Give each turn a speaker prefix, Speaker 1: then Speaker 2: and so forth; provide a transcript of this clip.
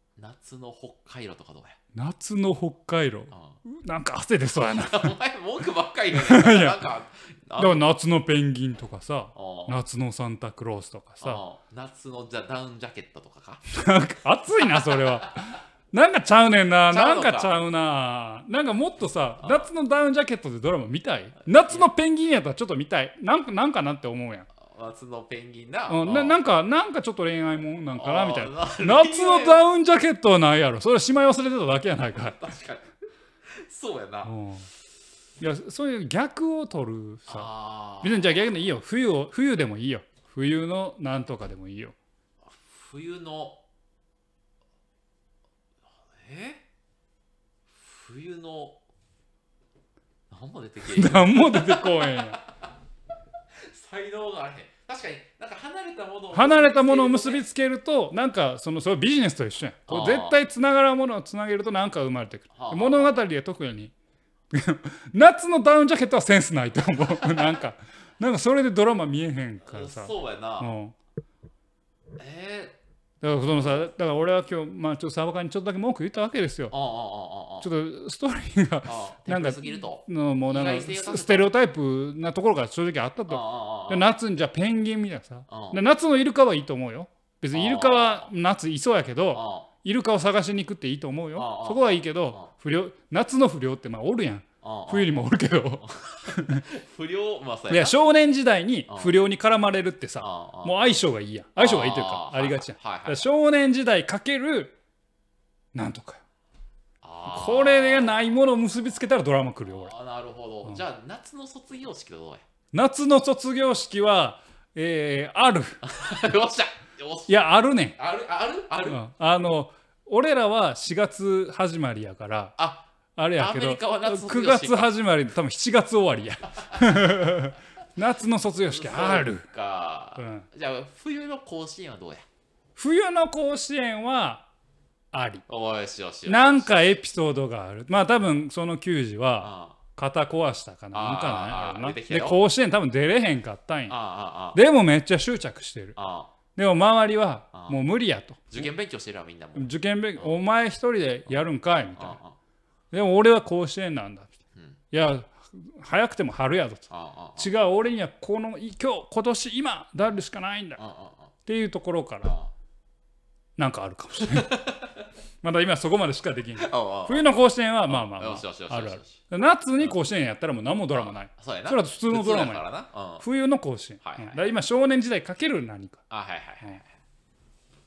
Speaker 1: 夏の北海道とかどうや。
Speaker 2: 夏の北海道
Speaker 1: うん
Speaker 2: なんか汗出そうやな
Speaker 1: お前文句ばっかり言 うね。なんか。
Speaker 2: でも夏のペンギンとかさ
Speaker 1: あ
Speaker 2: 夏のサンタクロースとかさ
Speaker 1: あ夏のじゃダウンジャケットとかか。
Speaker 2: なんか暑いなそれはなんかちゃうねんな
Speaker 1: ちゃ
Speaker 2: な
Speaker 1: うんのか
Speaker 2: かちゃうななんかもっとさ
Speaker 1: あ
Speaker 2: 夏のダウンジャケットでドラマ見たい夏のペンギンやったらちょっと見たいなんかなんかなって思うやん、
Speaker 1: 夏のペンギンな。
Speaker 2: うん、ななんかなんかちょっと恋愛もんなん
Speaker 1: あ
Speaker 2: かなみたいな
Speaker 1: な。
Speaker 2: 夏のダウンジャケットはないやろそれしまい忘れてただけやないかい
Speaker 1: 確かに。そうやな。
Speaker 2: うんいやそういう逆を取るさ
Speaker 1: あ
Speaker 2: 別にじゃあ逆にいいよ冬を冬でもいいよ冬のなんとかでもいいよ
Speaker 1: あ冬のえ冬の何も出てけえへん
Speaker 2: 何も出てこへんやん
Speaker 1: 才能があれへん確かになんか離れたものを
Speaker 2: 離れたものを結び
Speaker 1: つ
Speaker 2: つけるとなんかそのそれビジネスと一緒やんこ
Speaker 1: あー
Speaker 2: う絶対つながるものをつなげるとなんか生まれてくる
Speaker 1: はあ
Speaker 2: 物語は特に 夏のダウンジャケットはセンスないと思う なんかなんかそれでドラマ見えへんからさ
Speaker 1: そうやな、
Speaker 2: うん
Speaker 1: え
Speaker 2: だからそのさだから俺は今日まあちょっとサバカにちょっとだけ文句言ったわけですよ
Speaker 1: ー、ああああああ
Speaker 2: ちょっとストーリーが
Speaker 1: ああ
Speaker 2: なんか
Speaker 1: テンプレすぎると
Speaker 2: のもうなん
Speaker 1: 意
Speaker 2: か
Speaker 1: 外性が高か
Speaker 2: ス
Speaker 1: った
Speaker 2: ステレオタイプなところが正直あったと
Speaker 1: ああああ
Speaker 2: で夏にじゃあペンギンみたいなさ
Speaker 1: ああ
Speaker 2: で夏のイルカはいいと思うよ別にイルカは
Speaker 1: あ
Speaker 2: 夏いそうやけど
Speaker 1: あ
Speaker 2: イルカを探しに行くっていいと思うよ
Speaker 1: あ。あ
Speaker 2: そこはいいけど
Speaker 1: あ、
Speaker 2: 不良夏の不良ってまあおるやん。
Speaker 1: ああ
Speaker 2: 冬にもおる けど。
Speaker 1: 不良まあそう
Speaker 2: いや、
Speaker 1: な
Speaker 2: 少年時代に
Speaker 1: ああ
Speaker 2: 不良に絡まれるってさ、
Speaker 1: ああああ
Speaker 2: もう相性がいいやん。相性がいいというか、
Speaker 1: あ
Speaker 2: ありがちやん。だ
Speaker 1: はいはい
Speaker 2: か
Speaker 1: はい
Speaker 2: ら少年時代かける、なんとかよ。
Speaker 1: ああ
Speaker 2: これがないものを結びつけたらドラマ来るよ、俺。
Speaker 1: ああなるほど、
Speaker 2: うん
Speaker 1: じゃあ夏の卒業式はどうや
Speaker 2: 夏の卒業式は、えーある。
Speaker 1: よっしゃよっ
Speaker 2: い
Speaker 1: し
Speaker 2: や、あるねん。
Speaker 1: ゃあるあるある、
Speaker 2: うんあの、俺らは4月始まりやから、
Speaker 1: あ
Speaker 2: あれやけ
Speaker 1: アメ
Speaker 2: ど、
Speaker 1: リカは夏卒
Speaker 2: 9
Speaker 1: 業式
Speaker 2: 月始まりで多分7月終わりや。 夏の卒業式ある。
Speaker 1: そうか、
Speaker 2: うん
Speaker 1: じゃあ冬の甲子園はどうや
Speaker 2: 冬の甲子園はあり。
Speaker 1: おーよしよしよし
Speaker 2: なんかエピソードがある。まあ多分その球児は
Speaker 1: あ
Speaker 2: 肩壊したかな。
Speaker 1: あー
Speaker 2: なんかね
Speaker 1: あー
Speaker 2: な。
Speaker 1: 出てきたよ
Speaker 2: で、甲子園多分出れへんかったん
Speaker 1: ああ
Speaker 2: や。
Speaker 1: ああ
Speaker 2: でもめっちゃ執着してる。
Speaker 1: ああ
Speaker 2: でも周りは
Speaker 1: あー
Speaker 2: もう無理やと。
Speaker 1: 受験勉強してるわみんなも
Speaker 2: 受験勉強、お前一人でやるんかいみたいな。
Speaker 1: あ
Speaker 2: でも俺は甲子園なんだ。
Speaker 1: うん
Speaker 2: いや、早くても春やぞと。
Speaker 1: あああ
Speaker 2: 違う俺にはこのい今日今年今であるしかないんだっ
Speaker 1: ああ
Speaker 2: ていうところか
Speaker 1: あああ
Speaker 2: らなんかあるかもしれ ないまだ今そこまでしかできん
Speaker 1: あああ
Speaker 2: 冬の甲子園はまあまあ、ま
Speaker 1: よしよしよし
Speaker 2: あ、あるあ
Speaker 1: よし
Speaker 2: る夏に甲子園やったらもう何もドラマない
Speaker 1: そうやな
Speaker 2: それは普通のドラマ
Speaker 1: 普通や
Speaker 2: や
Speaker 1: からなうん
Speaker 2: 冬の甲子園、
Speaker 1: はいは
Speaker 2: う
Speaker 1: い
Speaker 2: んだから今少年時代かける何か
Speaker 1: あはいはいはいはい